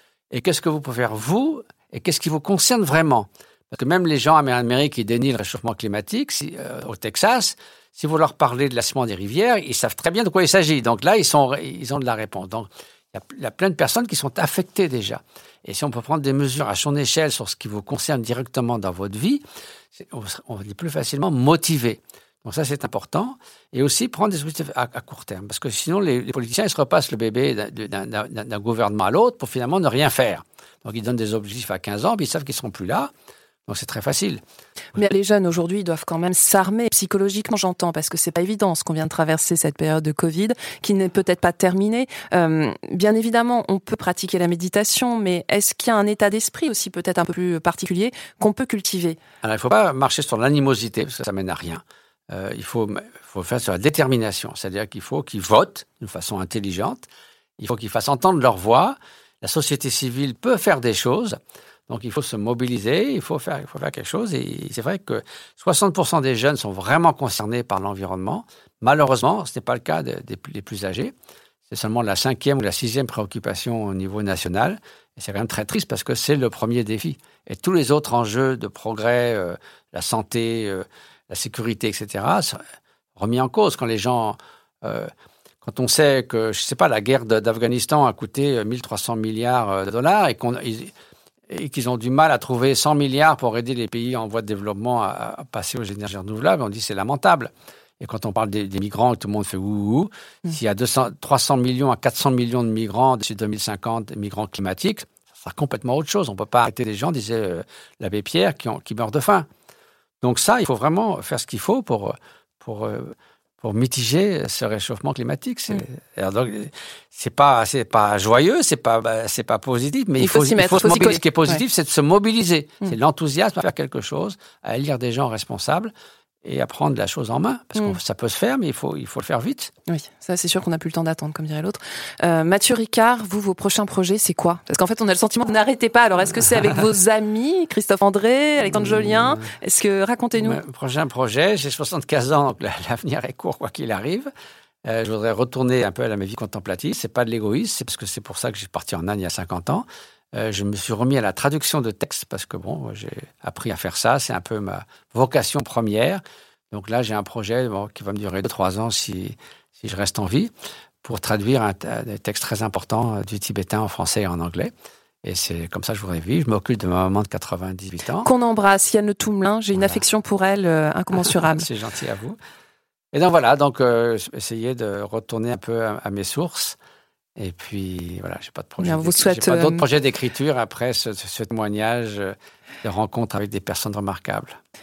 Et qu'est-ce que vous pouvez faire vous? Et qu'est-ce qui vous concerne vraiment? Parce que même les gens américains qui dénient le réchauffement climatique, euh, au Texas, si vous leur parlez de l'assement des rivières, ils savent très bien de quoi il s'agit. Donc là, ils, ont de la réponse. Donc il y, a, plein de personnes qui sont affectées déjà. Et si on peut prendre des mesures à son échelle sur ce qui vous concerne directement dans votre vie, on, est plus facilement motivé. Donc ça, c'est important. Et aussi prendre des objectifs à, court terme. Parce que sinon, les, politiciens, ils se repassent le bébé d'un gouvernement à l'autre pour finalement ne rien faire. Donc ils donnent des objectifs à 15 ans, puis ils savent qu'ils ne seront plus là. Donc c'est très facile. Mais les jeunes aujourd'hui doivent quand même s'armer psychologiquement, j'entends, parce que c'est pas évident ce qu'on vient de traverser cette période de Covid, qui n'est peut-être pas terminée. Euh, bien évidemment, on peut pratiquer la méditation, mais est-ce qu'il y a un état d'esprit aussi peut-être un peu plus particulier qu'on peut cultiver? Alors il ne faut pas marcher sur l'animosité, parce que ça mène à rien. Euh, il faut, faut faire sur la détermination, c'est-à-dire qu'il faut qu'ils votent d'une façon intelligente, il faut qu'ils fassent entendre leur voix. La société civile peut faire des choses. Donc il faut se mobiliser, il faut faire, il faut faire quelque chose. Et c'est vrai que 60% des jeunes sont vraiment concernés par l'environnement. Malheureusement, ce n'est pas le cas des, plus âgés. C'est seulement la cinquième ou la sixième préoccupation au niveau national. Et c'est quand même très triste parce que c'est le premier défi. Et tous les autres enjeux de progrès, euh, la santé, euh, la sécurité, etc., sont remis en cause quand les gens... Euh, quand on sait que, je sais pas, la guerre d'Afghanistan a coûté 1300 milliards de dollars et qu'on et qu'ils ont du mal à trouver 100 milliards pour aider les pays en voie de développement à, passer aux énergies renouvelables, on dit c'est lamentable. Et quand on parle des, migrants, tout le monde fait ouh, mmh. S'il y a 200, 300 millions à 400 millions de migrants d'ici 2050, migrants climatiques, ça sera complètement autre chose. On ne peut pas arrêter les gens, disait euh, l'abbé Pierre, qui, ont, qui meurent de faim. Donc ça, il faut vraiment faire ce qu'il faut pour, pour euh, pour mitiger ce réchauffement climatique. C'est mm. c'est pas c'est pas joyeux, c'est pas bah, c'est pas positif, mais il, faut, s'y mettre. se mobiliser. Ce qui est positif, c'est de se mobiliser. Mm. C'est l'enthousiasme à faire quelque chose, à élire des gens responsables et à prendre la chose en main. Parce que mm. ça peut se faire, mais il faut, il faut le faire vite. Oui, ça c'est sûr qu'on n'a plus le temps d'attendre, comme dirait l'autre. Euh, Mathieu Ricard, vous, vos prochains projets, c'est quoi? Parce qu'en fait, on a le sentiment que vous n'arrêtez pas. Alors, est-ce que c'est avec vos amis, Christophe André, Alexandre Jolien? Est-ce que, racontez-nous. Prochain projet, j'ai 75 ans, donc l'avenir est court, quoi qu'il arrive. Euh, je voudrais retourner un peu à ma vie contemplative. C'est pas de l'égoïsme, c'est parce que c'est pour ça que j'ai parti en Inde il y a 50 ans. Euh, je me suis remis à la traduction de textes parce que bon, j'ai appris à faire ça. C'est un peu ma vocation première. Donc là, j'ai un projet qui va me durer 2-3 ans si, si je reste en vie pour traduire un, des textes très importants euh, du tibétain en français et en anglais. Et c'est comme ça que je voudrais vivre. Je m'occupe de ma maman de 98 ans. Qu'on embrasse, Yann Toumelin. J'ai une affection pour elle euh, incommensurable. c'est gentil à vous. Et donc voilà, donc euh, essayer de retourner un peu à, mes sources. Et puis voilà, j'ai pas de projet. vous souhaite pas d'autres projets d'écriture après ce, ce témoignage de rencontre avec des personnes remarquables.